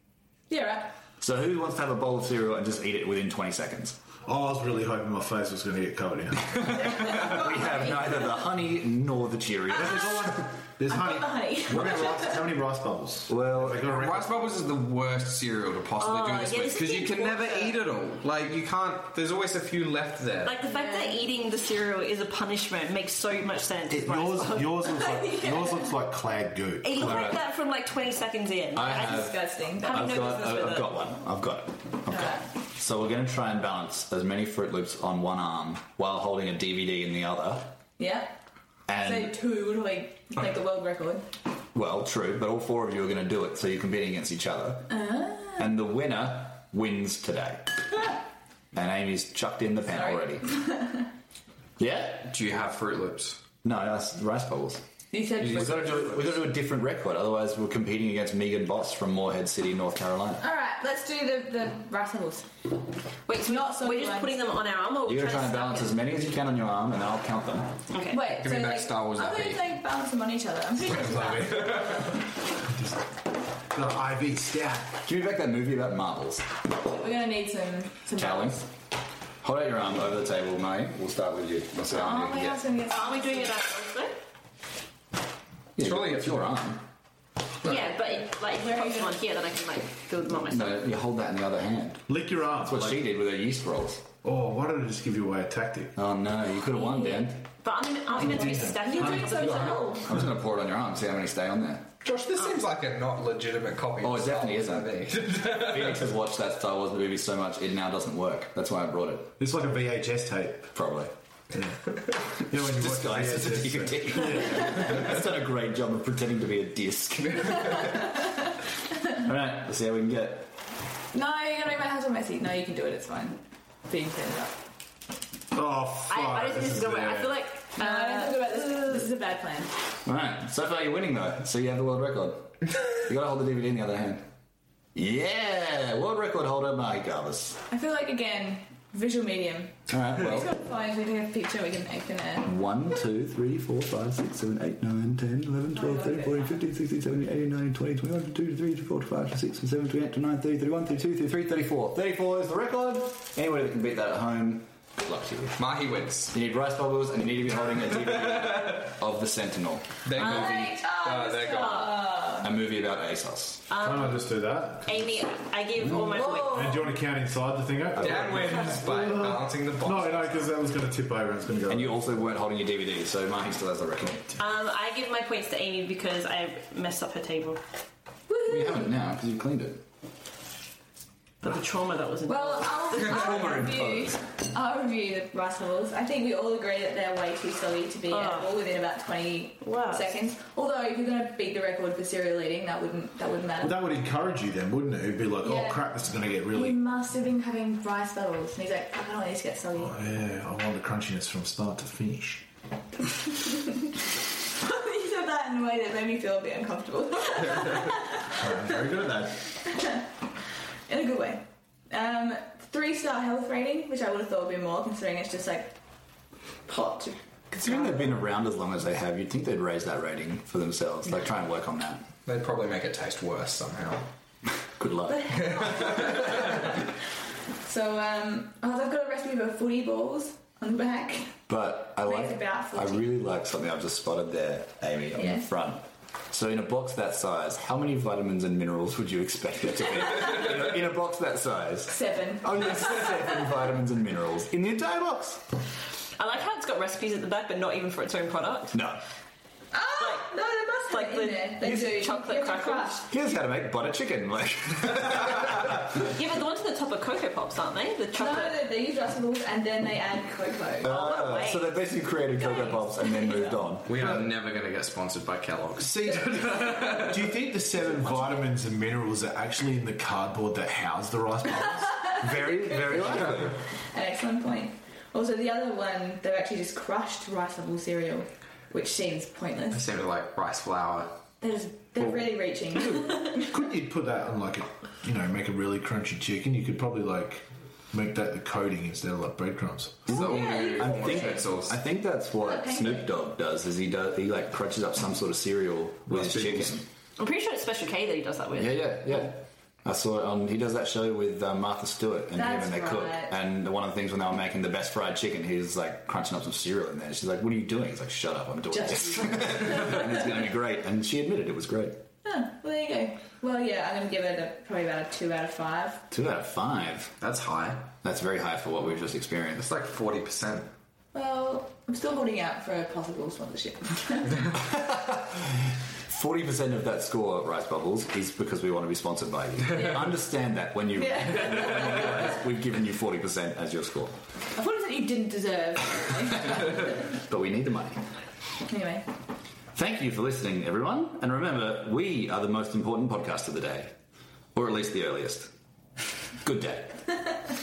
Yeah, right. So, who wants to have a bowl of cereal and just eat it within 20 seconds? Oh, I was really hoping my face was going to get covered in. honey. We have neither the honey nor the Ah. Cheerios. There's I've honey. got the honey. How many rice- how many rice bubbles? Well, They got a record. Rice Bubbles is the worst cereal to possibly Oh, do this yeah, with this because you is can water. never eat it all. Like, you can't. There's always a few left there. Like the fact that eating the cereal is a punishment makes so much sense. It- Right. yours, yours looks like yours looks like cloud goo. It looked like that from like 20 seconds in. I Like, have- Disgusting. I I've have no got, business I've, with I've it. got one. I've got it. I've got it. Alright. So we're going to try and balance as many Fruit Loops on one arm while holding a DVD in the other. Yeah. So And two would like make the world record. well, true, but all four of you are going to do it, so you can compete against each other. And the winner wins today. and Amy's chucked in the pan Sorry. already. yeah? do you have Fruit Loops? No, that's rice bubbles. You said We've got to do we've got to do a different record, otherwise we're competing against Megan Boss from Moorhead City, North Carolina. All right. right, let's do the, the rice levels. Wait, so Not not so so we're just lines. putting them on our arm, or You're gonna we're try and balance as many as you can on your arm, and I'll count them. Okay. Wait, Give so me back like, Star Wars I IP. believe they balance them on each other. I'm pretty sure. it's not. The IV stat. Give me back that movie about marbles. We're gonna need some some Cowling. balance. Hold out your arm over the table, mate. We'll start with you. That's Oh how my you can god, it's get. gonna get. Aren't we doing it ourselves though? Yeah, Surely it's your arm. Yeah, but it, like if you Where are pop you them on here, then I can like build them on myself. No, you hold that in the other hand. Lick your arm. That's what she did with her yeast rolls. Oh, why did I just give you away a tactic? Oh no, you could have won, Dan. But aren't we, aren't we meant to be stacking You're them? doing so well. I'm just gonna pour it on your arm, see how many stay on there. Josh, this seems like a not legitimate copy. Oh, it of Star definitely Wars isn't. TV. Phoenix has watched that Star Wars movie so much it now doesn't work. That's why I brought it. It's like a VHS tape. Probably. You know when you watch the Disguised as a VHS tape. DVD. That's done a great job of pretending to be a disc. Alright, let's see how we can get. No, you don't even have to messy. No, you can do it. It's fine. Being turned up. Oh, fuck. I, I don't think this is gonna work. I bad. feel like No, I don't uh, think about this. This is a bad plan. Alright, so far you're winning though, so you have the world record. You gotta hold the DVD in the other hand. Yeah! World record holder Mark Garvis. I feel like again, visual medium. Alright, It's well. got fine. We can have a picture. We can make an air. 1, 2, 3, 4, 5, 6, 7, 8, 9, 10, 11, 12, 13, 14, 15, 16, 17, 18, 19, 20, 21, 22, 23, 24, 25, 26, 27, 28, 29, 30, 31, 32, 33, 34. 34 is the record. Anybody that can beat that at home, good luck to you. Mahi wins. You need rice bubbles and you need to be holding a DVD of The Sentinel, That movie. Ah, Uh, that guy. a movie about ASOS. Can't I just do that? Amy, I give all my points. And do you want to count inside the thingo? Dan wins by balancing the box. No, no, because that was going to tip over and it's going to go. And you also weren't holding your DVD, so Marty still has the record. Um, I give my points to Amy because I messed up her table. You haven't now because you've cleaned it. But the trauma that was in Well, I'll, trauma I'll review. imposed. I'll review the rice levels. I think we all agree that they're way too silly to be Oh. at all within about twenty Wow. seconds. Although, if you're going to beat the record for serial eating, that wouldn't that wouldn't matter. Well, that would encourage you then, wouldn't it? It'd be like, Yeah. oh crap, this is going to get He really. must have been having rice bubbles. And he's like, I don't want these to get soggy. Yeah, I want the crunchiness from start to finish. he said that in a way that made me feel a bit uncomfortable. I'm very good at that. in a good way. Um, three star health rating, which I would have thought would be more considering it's just like pot. to- Considering they've been around as long as they have, you'd think they'd raise that rating for themselves. Like, try and work on that. They'd probably make it taste worse somehow. Good luck. So, um, oh, they've got a recipe for footy balls on the back. But I Makes like, about I 40. really like something I've just spotted there, Amy, on Yeah. the front. So in a box that size, how many vitamins and minerals would you expect there to be? in, a, in a box that size, Seven. only seven vitamins and minerals in the entire box. I like how it's got recipes at the back, but not even for its own product. No. Oh, no, they must have like it in the- there. They these do. chocolate You have to crackers. crush. Here's how to make butter chicken. Like, Yeah, but the ones at the top are Cocoa Pops, aren't they? The No, chocolate. Oh, they, they use rice balls and then they add cocoa. what a Uh, waste. so they basically created Cocoa Pops and then moved on. We are never going to get sponsored by Kellogg's. See, do you think the seven vitamins and minerals are actually in the cardboard that housed the rice bubbles? Very, very likely. An excellent point. Also, the other one, they've actually just crushed rice level cereal, which seems pointless. Seemed like rice flour. They're, just, they're really reaching. Couldn't you put that on like a, you know, make a really crunchy chicken? You could probably like make that the coating instead of like breadcrumbs. It's the Yeah, new you I can think, do it. sauce. I think that's what Okay. Snoop Dogg does. Is he does he like crunches up some sort of cereal with his chicken. chicken. I'm pretty sure it's Special K that he does that with. Yeah, yeah, yeah. I saw it on. He does that show with uh, Martha Stewart and That's him, and they cook. right. And one of the things when they were making the best fried chicken, he was like crunching up some cereal in there. She's like, "What are you doing?" He's like, "Shut up, I'm doing Just- this, and it's going to be great." And she admitted it was great. Huh, well, there you go. Well, yeah, I'm going to give it a, probably about a 2 out of 5. Two out of five. That's high. That's very high for what we've just It's experienced. like 40%. Well, I'm still holding out for a possible sponsorship. Forty percent of that score, Rice Bubbles, is because we want to be sponsored by you. Understand that when you yeah. we've given you forty percent as your score, I thought it was that you didn't deserve. but we need the money. anyway, Thank you for listening, everyone. And remember, we are the most important podcast of the day, or at least the earliest. Good day.